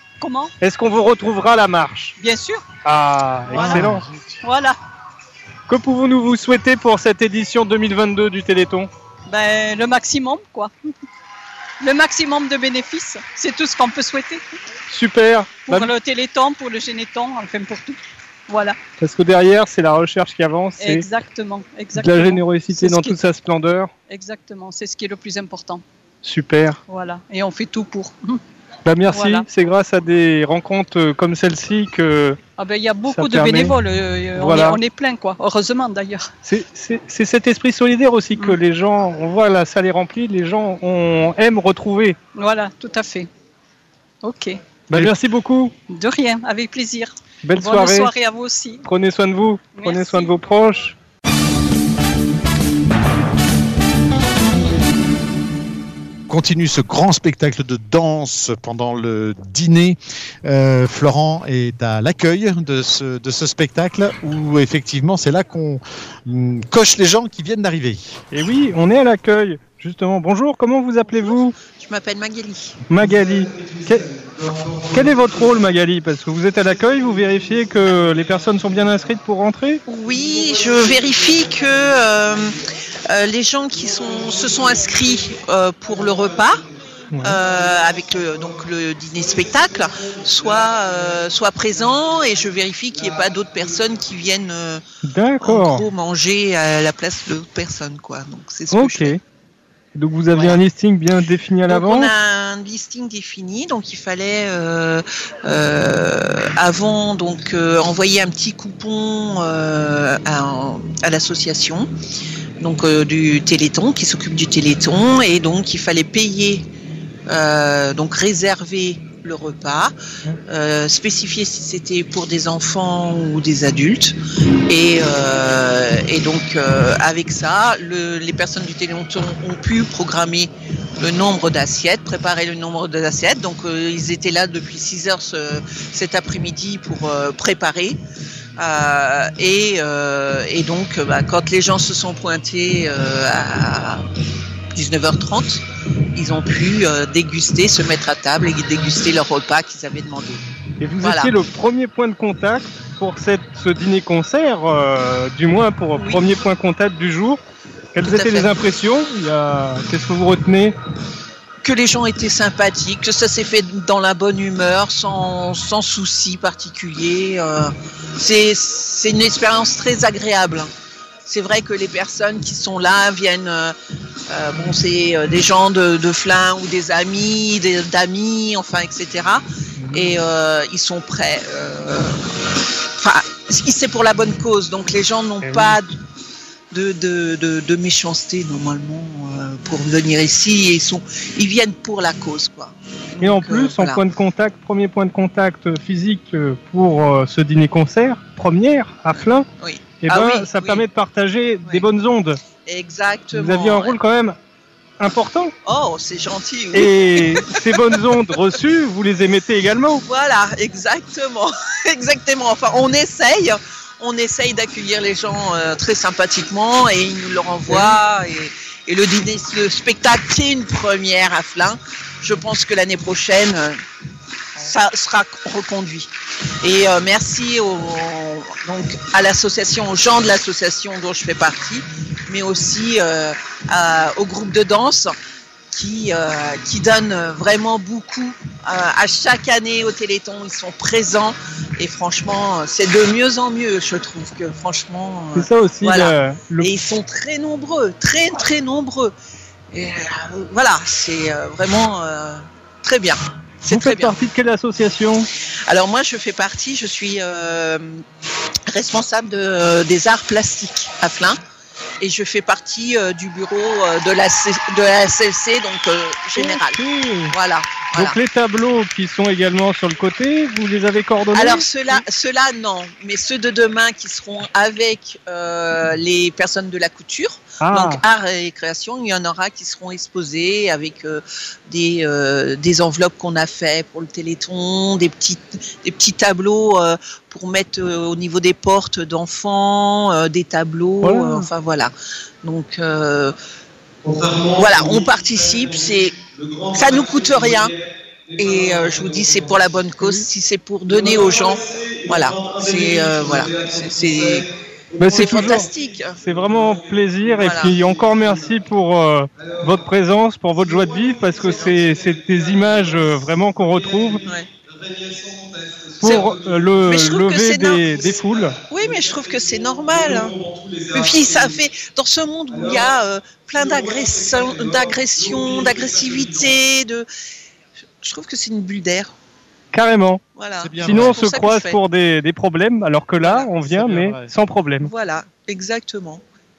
Comment Est-ce qu'on vous retrouvera à la marche Bien sûr. Ah, Voilà. excellent Voilà. Que pouvons-nous vous souhaiter pour cette édition 2022 du Téléthon Ben, le maximum, quoi. Le maximum de bénéfices, c'est tout ce qu'on peut souhaiter. Super Pour Bah, le téléthon, pour le généton, enfin pour tout. Voilà, Parce que derrière, c'est la recherche qui avance, c'est exactement, de la exactement. générosité C'est ce dans qui- toute sa splendeur. Exactement, c'est ce qui est le plus important. Super Voilà, et on fait tout pour. Bah merci, Voilà. c'est grâce à des rencontres euh, comme celle-ci que Ah ben, il y a beaucoup de permet- bénévoles. euh, on Voilà. est- on est plein, quoi. Heureusement, d'ailleurs. C'est- C'est c'est cet esprit solidaire aussi que Mm. les gens, on voit la salle est remplie, les gens on aime retrouver. Voilà, tout à fait. Ok. Bah, merci beaucoup, De rien, avec plaisir. belle Bonne soirée. soirée à vous aussi. prenez soin de vous, prenez Merci. soin de vos proches. continue ce grand spectacle de danse pendant le dîner. Euh, Florent est à l'accueil de ce, de ce spectacle où effectivement c'est là qu'on mm, coche les gens qui viennent d'arriver. Et Eh oui, on est à l'accueil. Justement, bonjour, comment vous appelez-vous Je m'appelle Magali. Magali. Quel, quel est votre rôle Magali Parce que vous êtes à l'accueil, vous vérifiez que les personnes sont bien inscrites pour rentrer Oui, je vérifie que euh, euh, les gens qui sont, se sont inscrits euh, pour le repas, Ouais. euh, avec le, donc le dîner spectacle, soient, euh, soient présents et je vérifie qu'il n'y ait pas d'autres personnes qui viennent euh, en D'accord, gros manger à la place de d'autres personnes. Quoi. Donc, c'est ce que je ok. fais. Donc vous aviez Ouais. un listing bien défini à Donc, on l'avance a un listing défini, donc il fallait euh, euh, avant donc euh, envoyer un petit coupon euh, à, à l'association donc euh, du Téléthon qui s'occupe du Téléthon et donc il fallait payer euh, donc réserver le repas, euh, spécifier si c'était pour des enfants ou des adultes et, euh, et donc euh, avec ça le- les personnes du Téléthon ont pu programmer le nombre d'assiettes, préparer le nombre d'assiettes. Donc euh, ils étaient là depuis 6 heures ce- cet après-midi pour euh, préparer. Euh, et, euh, et donc euh, bah, quand les gens se sont pointés euh, à 19h30, ils ont pu euh, déguster, se mettre à table et déguster leur repas qu'ils avaient demandé. Et vous Voilà. étiez le premier point de contact pour cette, ce dîner-concert, euh, du moins pour Oui. premier point contact du jour. Quelles Tout à étaient fait. les impressions Il y a- Qu'est-ce que vous retenez que les gens étaient sympathiques, que ça s'est fait dans la bonne humeur, sans, sans souci particulier. euh, c'est- C'est une expérience très agréable. C'est vrai que les personnes qui sont là viennent, euh, euh, bon, c'est euh, des gens de, de Flins ou des amis, des- d'amis, enfin, etc. Mhm. Et euh, ils sont prêts. euh, Enfin, c'est pour la bonne cause, donc les gens n'ont Eh oui. pas de, de, de, de méchanceté normalement euh, pour venir ici. Et ils sont ils viennent pour la cause, quoi. Et en Donc, euh, plus, voilà. en point de contact, premier point de contact euh, physique euh, pour euh, ce dîner-concert, première à Flins, Oui. et Ah ben, oui, ça oui. permet de partager des Oui. bonnes ondes. Exactement. Vous aviez un rôle quand même important. Oh, c'est gentil. oui. Et ces bonnes ondes reçues, vous les émettez également. Voilà, exactement, exactement. Enfin, on essaye, on essaye d'accueillir les gens euh, très sympathiquement et ils nous le renvoient. Et, et le dîner, le spectacle, c'est une première à Flins. Je pense que l'année prochaine, euh, ça sera reconduit. Et euh, merci au, donc à l'association, aux gens de l'association dont je fais partie, mais aussi euh, à- au groupe de danse qui euh, qui donne vraiment beaucoup euh, à chaque année au Téléthon, ils sont présents et franchement, euh, c'est de mieux en mieux, je trouve que franchement. euh, C'est ça aussi Voilà. le, le Et ils sont très nombreux, très très nombreux. Et, euh, voilà, c'est euh, vraiment euh, très bien. C'est Vous très faites bien. partie de quelle association Alors moi, je fais partie, je suis euh, responsable de- euh, des arts plastiques à Flins. Et je fais partie euh, du bureau euh, de la, C- de la SLC, donc euh, général. Ok. Voilà. voilà. Donc les tableaux qui sont également sur le côté, vous les avez coordonnés Alors ceux-là, ceux-là non, mais ceux de demain qui seront avec euh, les personnes de la couture, ah, donc art et création, il y en aura qui seront exposés avec euh, des, euh, des enveloppes qu'on a fait pour le Téléthon, des petits, des petits tableaux euh, pour mettre euh, au niveau des portes d'enfants, euh, des tableaux, Voilà. euh, enfin voilà. Donc euh, voilà, on participe, c'est ça nous coûte rien. Et euh, je vous dis, c'est pour la bonne cause, si c'est pour donner aux gens, voilà, c'est euh, voilà, c'est- c'est bah, c'est c'est toujours- fantastique. C'est vraiment plaisir et Voilà. puis encore merci pour euh, votre présence, pour votre joie de vivre parce que c'est c'est des images euh, vraiment qu'on retrouve Ouais. pour euh, le Mais je trouve que lever c'est des, dingue. des foules. Oui, mais je trouve que c'est normal. hein. Et puis ça fait dans ce monde où il y a euh, plein d'agressions, d'agressions, d'agressivité, de. Je trouve que c'est une bulle d'air. Carrément. Voilà. C'est bien. Sinon, on C'est se pour ça que croise je fais. pour des, des problèmes, alors que là, Voilà, on c'est vient, bien, mais ouais. sans problème. Voilà, exactement.